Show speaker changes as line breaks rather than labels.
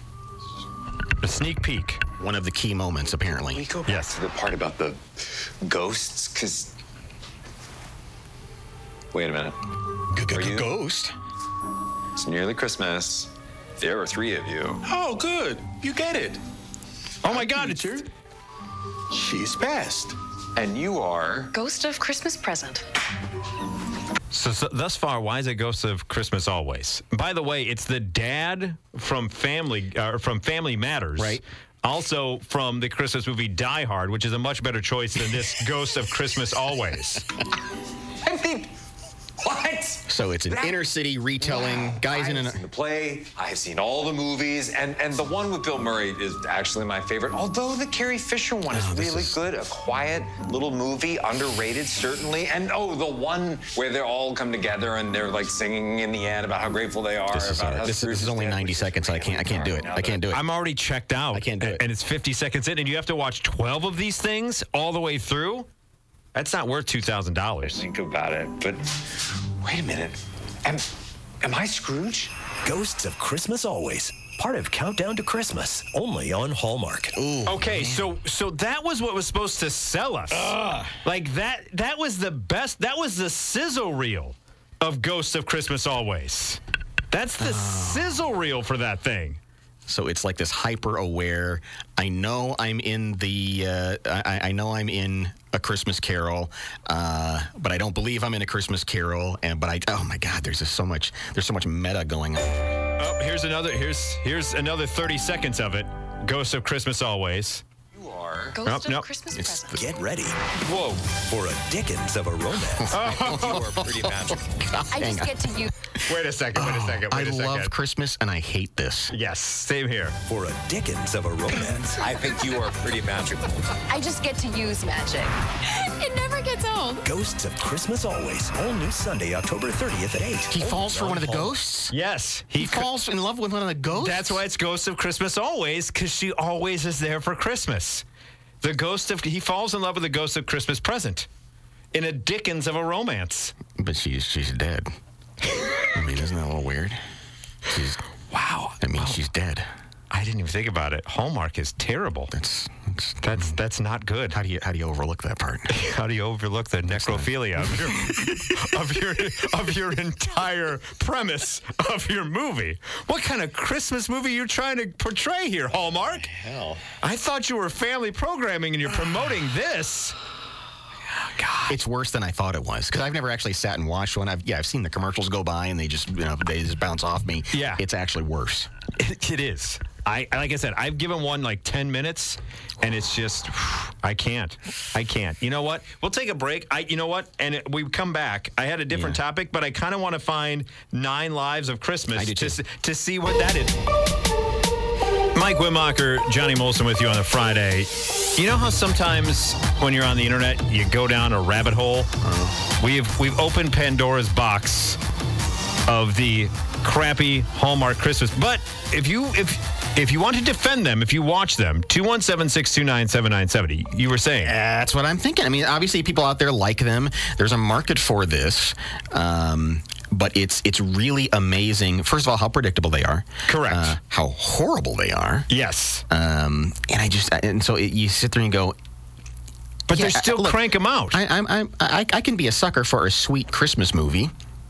A sneak peek.
One of the key moments, apparently.
Can we go back
Yes.
oh.
to the part about the ghosts? Because. Wait a minute. Are you-
Ghost.
It's nearly Christmas. there are three of you.
Oh, good. You get it.
Oh my God! It's,
Teacher, she's passed.
And you are.
Ghost of Christmas Present.
so, so thus far, why is it Ghost of Christmas always? By the way, it's the dad from Family uh, from Family Matters,
Right.
Also from the Christmas movie Die Hard, which is a much better choice than this Ghost of Christmas always.
I mean, what?
So it's an inner city retelling. Guys in
I've
an.
seen the play. I've seen all the movies, and and the one with Bill Murray is actually my favorite. Although the Carrie Fisher one
Oh,
is really good, a quiet little movie, underrated certainly. And oh, the one where they all come together and they're like singing in the end about how grateful they are.
This is,
about
our-
how
this, is-
Scrooge
this is only
dead,
90
which is
seconds. I
really
can't. I can't do
dark
it.
now
I can't
that-
do it.
I'm already checked out.
I can't do it.
And it's 50 seconds in, and you have to watch 12 of these things all the way through. That's not worth two thousand dollars.
Think about it, but wait a minute. Am am I Scrooge?
Ghosts of Christmas Always. Part of Countdown to Christmas, only on Hallmark.
Okay, so so that was what was supposed to sell us. Like that that was the best. That was the sizzle reel of Ghosts of Christmas Always. That's the sizzle reel for that thing.
So it's like this hyper aware. I know I'm in the. Uh, I, I know I'm in a Christmas Carol, uh, but I don't believe I'm in a Christmas Carol. And but I. Oh my God! There's just so much. There's so much meta going on.
Oh, here's another. Here's here's another 30 seconds of it. Ghosts of Christmas Always.
You are.
Ghost
Nope,
of
nope.
Christmas
It's
Present.
Get ready
Whoa.
for a Dickens of a romance.
You are pretty magical.
I just get to use.
Wait a second. Wait a second.
I
Wait a second.
love Christmas and I hate this.
Yes, same here.
For a Dickens of a romance.
I think you are pretty magical.
I just get to use magic. It never gets old.
Ghosts of Christmas Always. All new Sunday, October 30th at 8.
Oh,
He falls for one of the
Hallmark.
ghosts.
Yes,
He falls in love with one of the ghosts.
That's why it's Ghost of Christmas always, because she always is there for Christmas. The ghost of he falls in love with the ghost of Christmas present in a Dickens of a romance.
But she's she's dead. I mean, isn't that a little weird? She's.
Wow,
I mean, she's dead.
I didn't even think about it. Hallmark is terrible.
That's. that's
That's that's not good.
how do you how do you overlook that part?
How do you overlook the necrophilia of your, of your of your entire premise of your movie? What kind of Christmas movie you are trying to portray here, Hallmark? Hell, I thought you were family programming and you're promoting this.
It's worse than I thought it was because I've never actually sat and watched one. I've yeah, I've seen the commercials go by and they just you know they just bounce off me.
Yeah.
it's actually worse.
It, it is. I like I said, I've given one like ten minutes, and it's just I can't, I can't. You know what? We'll take a break. I, you know what? And it, we come back. I had a different topic, but I kind of want to find Nine Lives of Christmas
I do
to
too.
s- to see what that is. Mike Wimacher, Johnny Molson with you on a Friday. You know how sometimes when you're on the internet, you go down a rabbit hole.
Uh-huh.
We've we've opened Pandora's box of the crappy Hallmark Christmas. But if you if if you want to defend them, if you watch them, 217-629-7970. You were saying.
That's what I'm thinking. I mean, obviously people out there like them. There's a market for this. Um, but it's it's really amazing. First of all, how predictable they are. Uh,
Correct.
how horrible they are.
Yes.
Um, and I just and so it, you sit there and go,
But
yeah,
they're still
I- look,
crank them out.
I I'm, I'm, I I can be a sucker for a sweet Christmas movie.